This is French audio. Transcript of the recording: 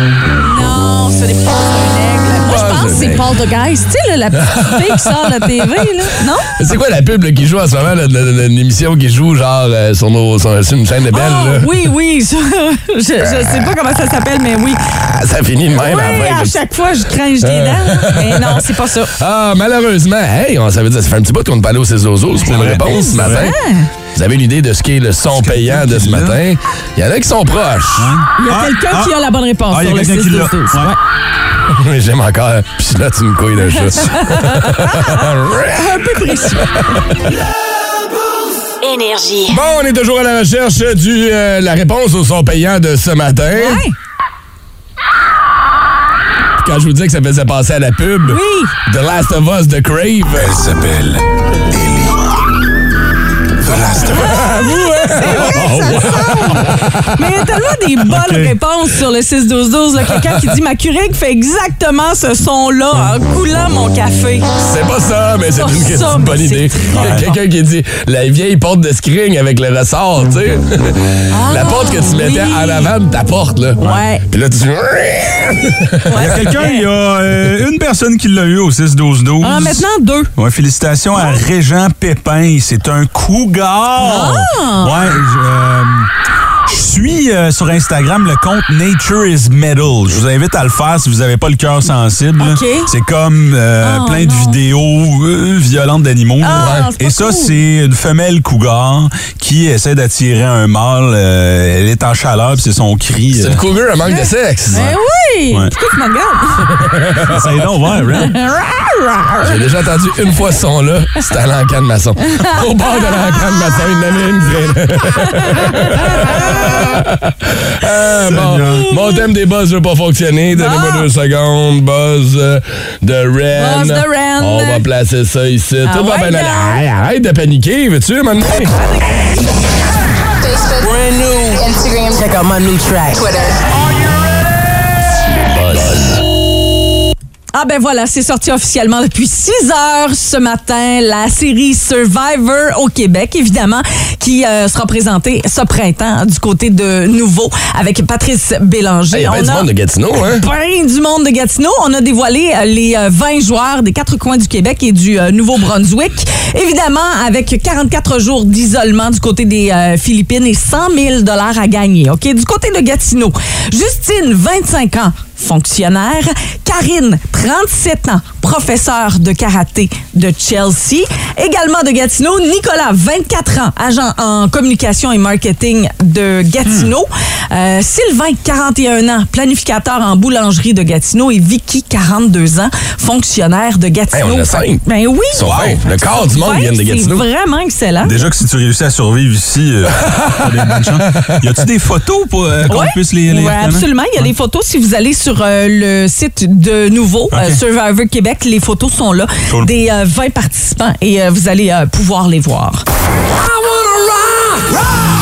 Non, ce n'est pas un aigle. Moi, je Pas pense que un c'est aigle. Paul de Guys. Tu sais, là, la petite fille qui sort de la TV, là. Non? C'est quoi la pub là, qui joue en ce moment, là, de- de- de- une émission qui joue genre euh, sur, nos, sur, sur une chaîne de belles? Ah, là? Ben, oui, oui. ça, Je, je sais pas comment ça s'appelle, mais oui. Ah, ça finit de même Oui, Euh. à la fin, à comme- chaque fois, je cringe des dents. Mais non, c'est pas ça. Ah, malheureusement, hey, on savait dire, ça fait un petit bout qu'on ne parlait au Césozo pour une vrai. réponse ce matin. Vous avez une idée de ce qu'est le son payant de ce là? matin? Il y en a qui sont proches. Il y a Ah, quelqu'un ah. qui a la bonne réponse Ah, il y a sur le quelqu'un qui l'a. 6 Ouais. Mais J'aime encore. Puis là, tu me couilles d'un chat. Un peu précis. Énergie. Bon, on est toujours à la recherche du euh, la réponse au son payant de ce matin. Ouais. Quand je vous disais que ça faisait passer à la pub, Oui. The Last of Us de Crave. Elle s'appelle The Last of Us. hein? Oh, Mais il y a tellement des bonnes réponses sur le 6-12-12. là. Quelqu'un qui dit Ma Keurig fait exactement ce son-là en coulant mon café. C'est pas ça, mais c'est Pas une ça, question- bonne mais idée. c'est Il y a très quelqu'un qui dit la vieille porte de screen avec le ressort, tu sais. la porte que tu mettais Ah, oui. en avant de ta porte, là. Ouais. Puis là, tu. Ouais, c'est Quelqu'un, vrai. il y a euh, une personne qui l'a eu au 6-12-12. Ah, maintenant deux. Oh. Ouais, félicitations à Régent Pépin. C'est un cougar. Ah. Ouais, je, euh, je suis euh, sur Instagram le compte Nature is Metal. Je vous invite à le faire si vous n'avez pas le cœur sensible. là. OK. C'est comme euh, Oh, plein de non. vidéos euh, violentes d'animaux. Ah, Ouais. c'est pas Et ça, cool. c'est une femelle cougar qui essaie d'attirer un mâle. Euh, elle est en chaleur, puis c'est son cri. C'est euh, le cougar, un manque de sexe. Ben oui! Ouais. Pourquoi tu me regardes? Ça aide donc, ouais, right? hein? J'ai déjà entendu une fois ce son-là. C'était à l'encan de maçon. Au bord de l'encan de maçon, il y en avait une vraie. Ah, bon, mon thème des buzz ne veut pas fonctionner. Donnez-moi deux secondes. Buzz euh, de Ren. Ah. Buzz de Ren. On va placer ça ici. Ah Tout va ouais, bien là. aller. Hey, Arrête de paniquer, veux-tu, maintenant? Brand new. Instagram. Check out my new track. Twitter. Ah ben voilà, c'est sorti officiellement depuis 6 heures ce matin, la série Survivor au Québec, évidemment, qui euh, sera présentée ce printemps du côté de Nouveau avec Patrice Bélanger. Hey, Il y a bien du On a- monde de Gatineau, hein? plein du monde de Gatineau. On a dévoilé euh, les euh, 20 joueurs des quatre coins du Québec et du euh, Nouveau-Brunswick. Évidemment, avec 44 jours d'isolement du côté des euh, Philippines et 100 000 dollars à gagner. Ok, du côté de Gatineau, Justine, 25 ans, fonctionnaire. Karine, 37 ans, professeur de karaté de Chelsea. Également de Gatineau, Nicolas, 24 ans, agent en communication et marketing de Gatineau. Hmm. Euh, Sylvain, 41 ans, planificateur en boulangerie de Gatineau. Et Vicky, 42 ans, fonctionnaire de Gatineau. Hey, on a cinq. Ben oui! Ils sont fins. Le quart du monde Cinq, vient de C'est Gatineau. vraiment excellent. Déjà que si tu réussis à survivre ici, euh, t'as des bonnes chances. Y a-tu des photos pour euh, qu'on Ouais. puisse les, les Ouais, recommander? absolument. Il y a des photos. Si vous allez sur euh, le site de nouveau, euh, Survivor Québec, les photos sont là Cool. des euh, 20 participants et euh, vous allez euh, pouvoir les voir.